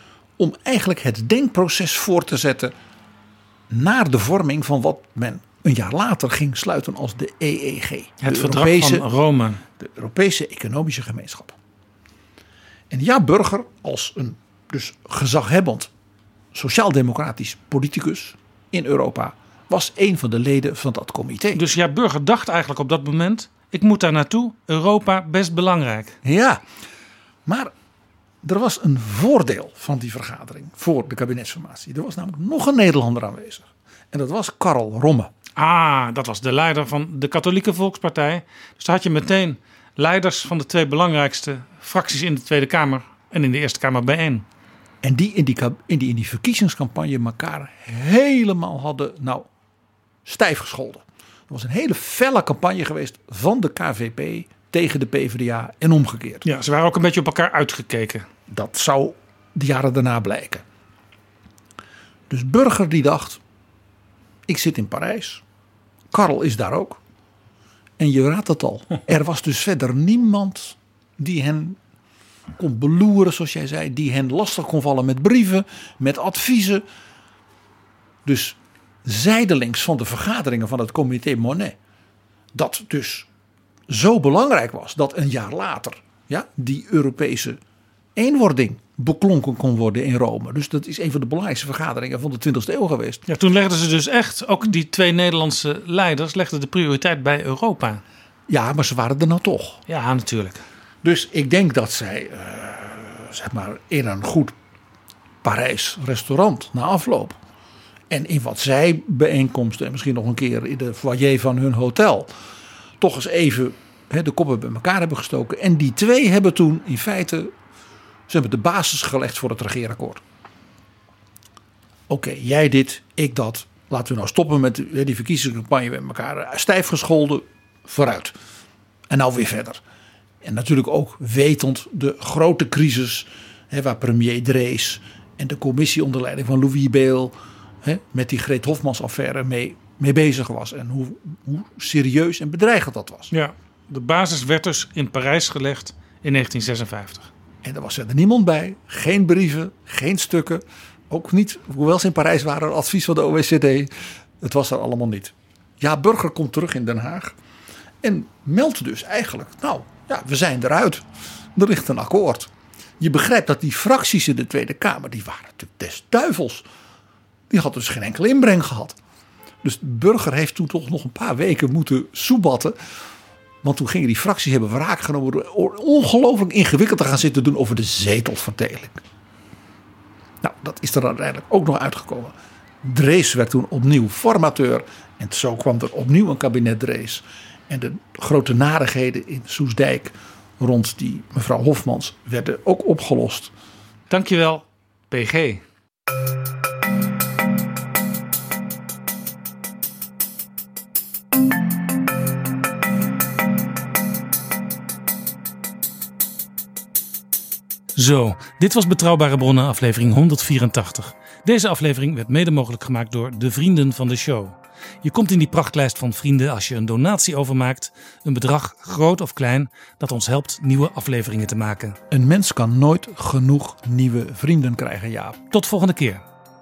om eigenlijk het denkproces voor te zetten naar de vorming van wat men een jaar later ging sluiten als de EEG. Het verdrag Europese, van Rome. De Europese Economische Gemeenschap. En ja, Burger als een dus gezaghebbend sociaal-democratisch politicus in Europa was een van de leden van dat comité. Dus ja, Burger dacht eigenlijk op dat moment: ik moet daar naartoe. Europa best belangrijk. Ja, maar er was een voordeel van die vergadering voor de kabinetsformatie. Er was namelijk nog een Nederlander aanwezig. En dat was Karl Romme. Ah, dat was de leider van de Katholieke Volkspartij. Dus daar had je meteen leiders van de twee belangrijkste fracties in de Tweede Kamer en in de Eerste Kamer bijeen. En die in die, in die, in die verkiezingscampagne elkaar helemaal hadden nou, stijf gescholden. Er was een hele felle campagne geweest van de KVP tegen de PvdA en omgekeerd. Ja, ze waren ook een beetje op elkaar uitgekeken. Dat zou de jaren daarna blijken. Dus Burger die dacht, ik zit in Parijs. Karl is daar ook. En je raadt het al. Er was dus verder niemand die hen kon beloeren, zoals jij zei. Die hen lastig kon vallen met brieven, met adviezen. Dus zijdelings van de vergaderingen van het comité Monet. Dat dus zo belangrijk was dat een jaar later ja, die Europese eenwording beklonken kon worden in Rome. Dus dat is een van de belangrijkste vergaderingen van de 20e eeuw geweest. Ja, toen legden ze dus echt, ook die twee Nederlandse leiders, legden de prioriteit bij Europa. Ja, maar ze waren er nou toch. Ja, natuurlijk. Dus ik denk dat zij, uh, zeg maar, in een goed Parijs restaurant na afloop. En in wat zij bijeenkomsten en misschien nog een keer in de foyer van hun hotel. Toch eens even de koppen bij elkaar hebben gestoken. En die twee hebben toen in feite ze hebben de basis gelegd voor het regeerakkoord. Oké, jij dit, ik dat. Laten we nou stoppen met die verkiezingscampagne met elkaar stijf gescholden. Vooruit. En nou weer verder. En natuurlijk ook wetend de grote crisis hè, waar premier Drees en de commissie onder leiding van Louis Beel hè, met die Greet Hofmans affaire mee, mee bezig was. En hoe, hoe serieus en bedreigend dat was. Ja, de basis werd dus in Parijs gelegd in 1956. En er was er niemand bij. Geen brieven, geen stukken. Ook niet, hoewel ze in Parijs waren, advies van de OECD. Het was er allemaal niet. Ja, Burger komt terug in Den Haag. En meldt dus eigenlijk, nou ja, we zijn eruit. Er ligt een akkoord. Je begrijpt dat die fracties in de Tweede Kamer, die waren natuurlijk des duivels. Die hadden dus geen enkele inbreng gehad. Dus Burger heeft toen toch nog een paar weken moeten soebatten. Want toen gingen die fracties hebben wraak genomen door ongelooflijk ingewikkeld te gaan zitten doen over de zetelverdeling. Nou, dat is er uiteindelijk ook nog uitgekomen. Drees werd toen opnieuw formateur. En zo kwam er opnieuw een kabinet Drees. En de grote narigheden in Soesdijk rond die mevrouw Hofmans werden ook opgelost. Dankjewel, PG. Zo, dit was Betrouwbare Bronnen, aflevering 184. Deze aflevering werd mede mogelijk gemaakt door de vrienden van de show. Je komt in die prachtlijst van vrienden als je een donatie overmaakt, een bedrag, groot of klein, dat ons helpt nieuwe afleveringen te maken. Een mens kan nooit genoeg nieuwe vrienden krijgen, Jaap. Tot volgende keer.